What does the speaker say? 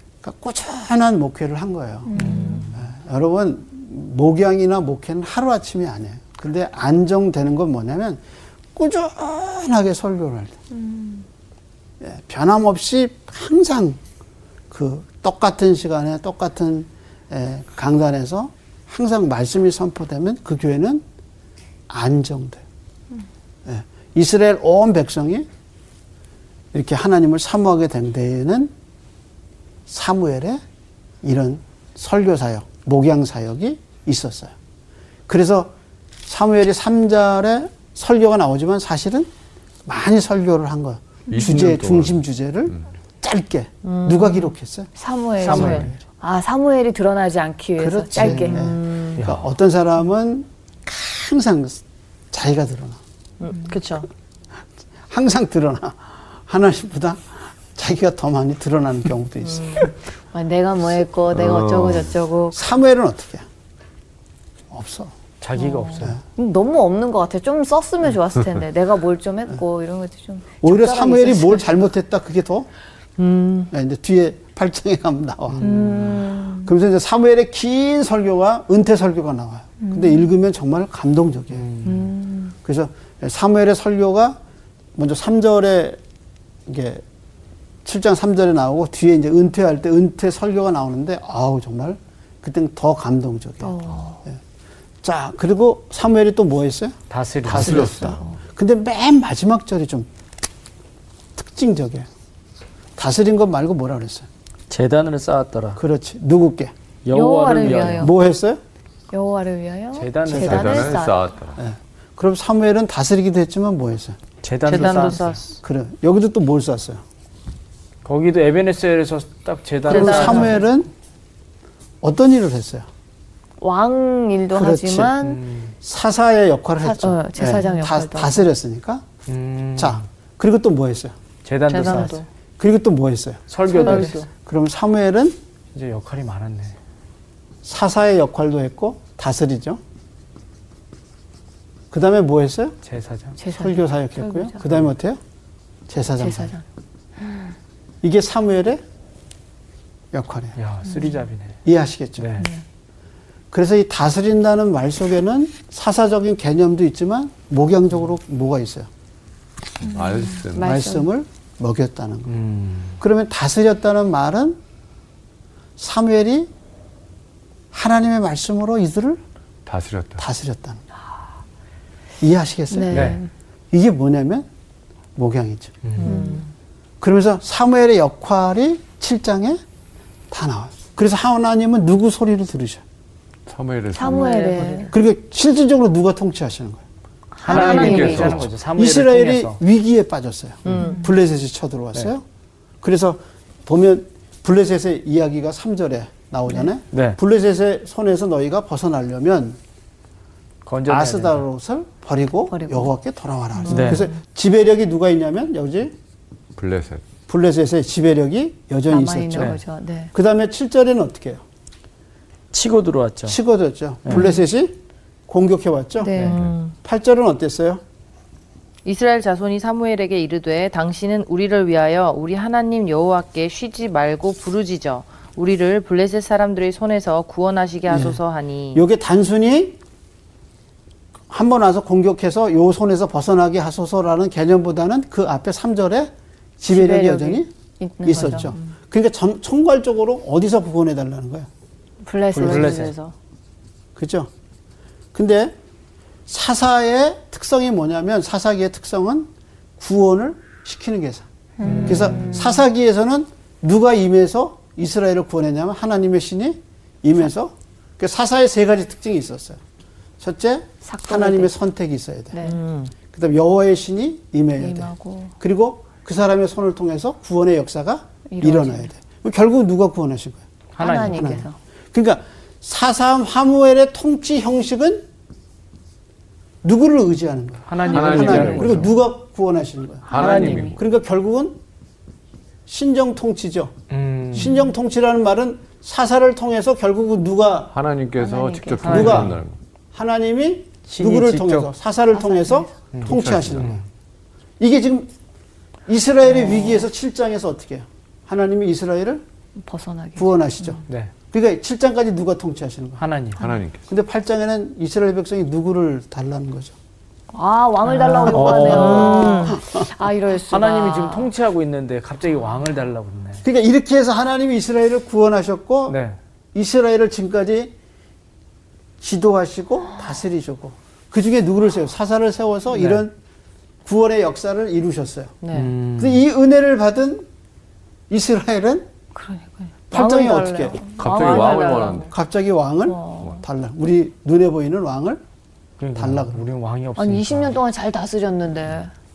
그러니까 꾸준한 목회를 한 거예요. 예, 여러분 목양이나 목회는 하루 아침이 아니에요. 근데 안정되는 건 뭐냐면 꾸준하게 설교를 할 때, 예, 변함없이 항상 그 똑같은 시간에 똑같은 예, 강단에서 항상 말씀이 선포되면 그 교회는 안정돼요. 예, 이스라엘 온 백성이 이렇게 하나님을 사모하게 된 데에는 사무엘의 이런 설교 사역, 목양 사역이 있었어요. 그래서 사무엘이 3절에 설교가 나오지만 사실은 많이 설교를 한 거예요. 20년 주제, 동안. 음. 중심 주제를 짧게. 음. 누가 기록했어요? 사무엘. 사무엘. 아, 사무엘이 드러나지 않기 위해서 짧게. 음. 예. 그러니까 어떤 사람은 항상 자기가 드러나. 그렇죠. 항상 드러나. 하나님보다 자기가 더 많이 드러나는 경우도 있어요. 아, 내가 뭐 했고, 내가 어. 어쩌고 저쩌고. 사무엘은 어떻게? 해? 없어. 음. 자기가 없어요. 음, 너무 없는 것 같아. 좀 썼으면 좋았을 텐데. 내가 뭘 좀 했고 이런 것도 좀. 음. 오히려 적절하게 사무엘이 썼으면 뭘 잘못했다 그게 더 예, 이제 뒤에 8장에 가면 나와. 그러면서 이제 사무엘의 긴 설교가 은퇴 설교가 나와요. 근데 읽으면 정말 감동적이에요. 음. 그래서 사무엘의 설교가 먼저 3절에 이게 7장 3절에 나오고 뒤에 이제 은퇴할 때 은퇴 설교가 나오는데 아우 정말 그땐 더 감동적이에요. 예. 자, 그리고 사무엘이 또 뭐 했어요? 어. 다스리. 다스렸다. 근데 맨 마지막 절이 좀 특징적이에요. 다스린 것 말고 뭐라 그랬어요? 재단을 쌓았더라. 그렇지. 누구께? 여호와를 여호와를 위하여. 위하여. 뭐 했어요? 여호와를 위하여 재단을 대단을 쌓았다. 예. 그럼 사무엘은 다스리기도 했지만 뭐 했어요? 재단도, 재단도 쌓았어. 쌓았어. 그래. 여기도 또 뭘 쌌어요? 네, 거기도 에베네셀에서 딱 재단을 그리고 쌓았어. 재단. 사무엘은 어떤 일을 했어요? 왕 일도 그렇지. 하지만 음. 사사의 역할을 사- 했죠. 어, 제사장 예. 역할도 다, 다스렸으니까. 음, 자, 그리고 또 뭐 했어요? 재단도 재단도. 쌓았어. 그리고 또 뭐 했어요? 설교도 설교도. 했어. 그럼 사무엘은 이제 역할이 많았네. 사사의 역할도 했고 다스리죠. 그 다음에 뭐 했어요? 제사장. 제사 설교 사역했고요. 설교사. 그 다음에 어때요? 제사장. 사역. 제사장. 이게 사무엘의 역할이에요. 야, 쓰리잡이네. 이해하시겠죠? 음. 네. 그래서 이 다스린다는 말 속에는 사사적인 개념도 있지만 목양적으로 뭐가 있어요? 말씀. 말씀. 말씀을 먹였다는 거. 음. 그러면 다스렸다는 말은 사무엘이 하나님의 말씀으로 이들을 다스렸다. 다스렸다는 거. 이해하시겠어요? 네. 네. 이게 뭐냐면 목양이죠. 음. 음. 그러면서 사무엘의 역할이 7장에 다 나와요. 그래서 하나님은 누구 소리를 들으셔? 요 사무엘을 사무엘의 그리고 실질적으로 누가 통치하시는 거예요? 하나님이. 하나님께서 하는 거죠. 사무엘을 이스라엘이 통해서. 음. 네. 위기에 빠졌어요. 블레셋이 쳐들어왔어요. 그래서 보면 블레셋의 이야기가 3절에 나오잖아요. 네. 블레셋의 손에서 너희가 벗어나려면 건져내야 된다. 아스다롯을 버리고, 버리고. 여호와께 돌아와라. 그랬어요. 네. 그래서 지배력이 누가 있냐면 여기 블레셋. 블레셋의 지배력이 여전히 남아 있는 있었죠. 거죠. 네. 그 다음에 7절에는 어떻게 해요? 치고 들어왔죠. 치고졌죠. 블레셋이 공격해왔죠. 네. 팔 8절은 어땠어요? 이스라엘 자손이 사무엘에게 이르되 당신은 우리를 위하여 우리 하나님 여호와께 쉬지 말고 부르짖어 우리를 블레셋 사람들의 손에서 네. 구원하시게 하소서 하니 요게 단순히 한 번 와서 공격해서 요 손에서 벗어나게 하소서라는 개념보다는 그 앞에 3절에 지배력이, 지배력이 여전히 있는 있었죠. 거죠. 그러니까 전- 총괄적으로 어디서 구원해달라는 거예요. 블레셋. 블레셋에서 그죠? 근데 사사의 특성이 뭐냐면 사사기의 특성은 구원을 시키는 게사. 음. 그래서 사사기에서는 누가 임해서 이스라엘을 구원했냐면 하나님의 신이 임해서 그 사사의 세 가지 특징이 있었어요. 첫째, 삭도가 하나님의 되고. 선택이 있어야 돼. 네. 그다음 여호와의 신이 임해야 돼. 임하고. 그리고 그 사람의 손을 통해서 구원의 역사가 이루어지는. 일어나야 돼. 결국 누가 구원하신 거예요? 하나님. 하나님께서. 그러니까 사삼 하무엘의 통치 형식은 누구를 의지하는 거야? 하나님. 하나님. 하나님. 의지하는 그리고 누가 구원하시는 거야? 하나님이. 그러니까 결국은 신정 통치죠. 음. 신정 통치라는 말은 사사를 통해서 결국은 누가 하나님께서 직접 통치를 하나님. 누가? 한다는 거. 하나님이 신이 누구를 직접 통해서 사사를 통해서 통치하시는 거예요. 이게 지금 이스라엘의 위기에서 7장에서 어떻게 해요? 하나님이 이스라엘을 벗어나게. 구원하시죠. 네. 그러니까 7장까지 누가 통치하시는 거예요? 하나님. 하나님께서. 근데 8장에는 이스라엘 백성이 누구를 달라는 거죠? 아 왕을 달라고 요구하네요. 아 이럴 수가. 하나님이 지금 통치하고 있는데 갑자기 왕을 달라고 그러네. 그러니까 이렇게 해서 하나님이 이스라엘을 구원하셨고 네. 이스라엘을 지금까지 지도하시고 다스리셨고 그 중에 누구를 세워 사사를 세워서 이런 구원의 역사를 이루셨어요. 네. 네. 음. 근데 이 은혜를 받은 이스라엘은 그러니까요. 어. 팔짱이 왕을 어떻게 해요? 달라고. 갑자기 왕을 왕을 달라고. 원하는데. 갑자기 왕을 달라 우리 눈에 보이는 왕을 그러니까 달라 그래. 우리는 왕이 없으니까. 아니 20년 동안 잘 다스렸는데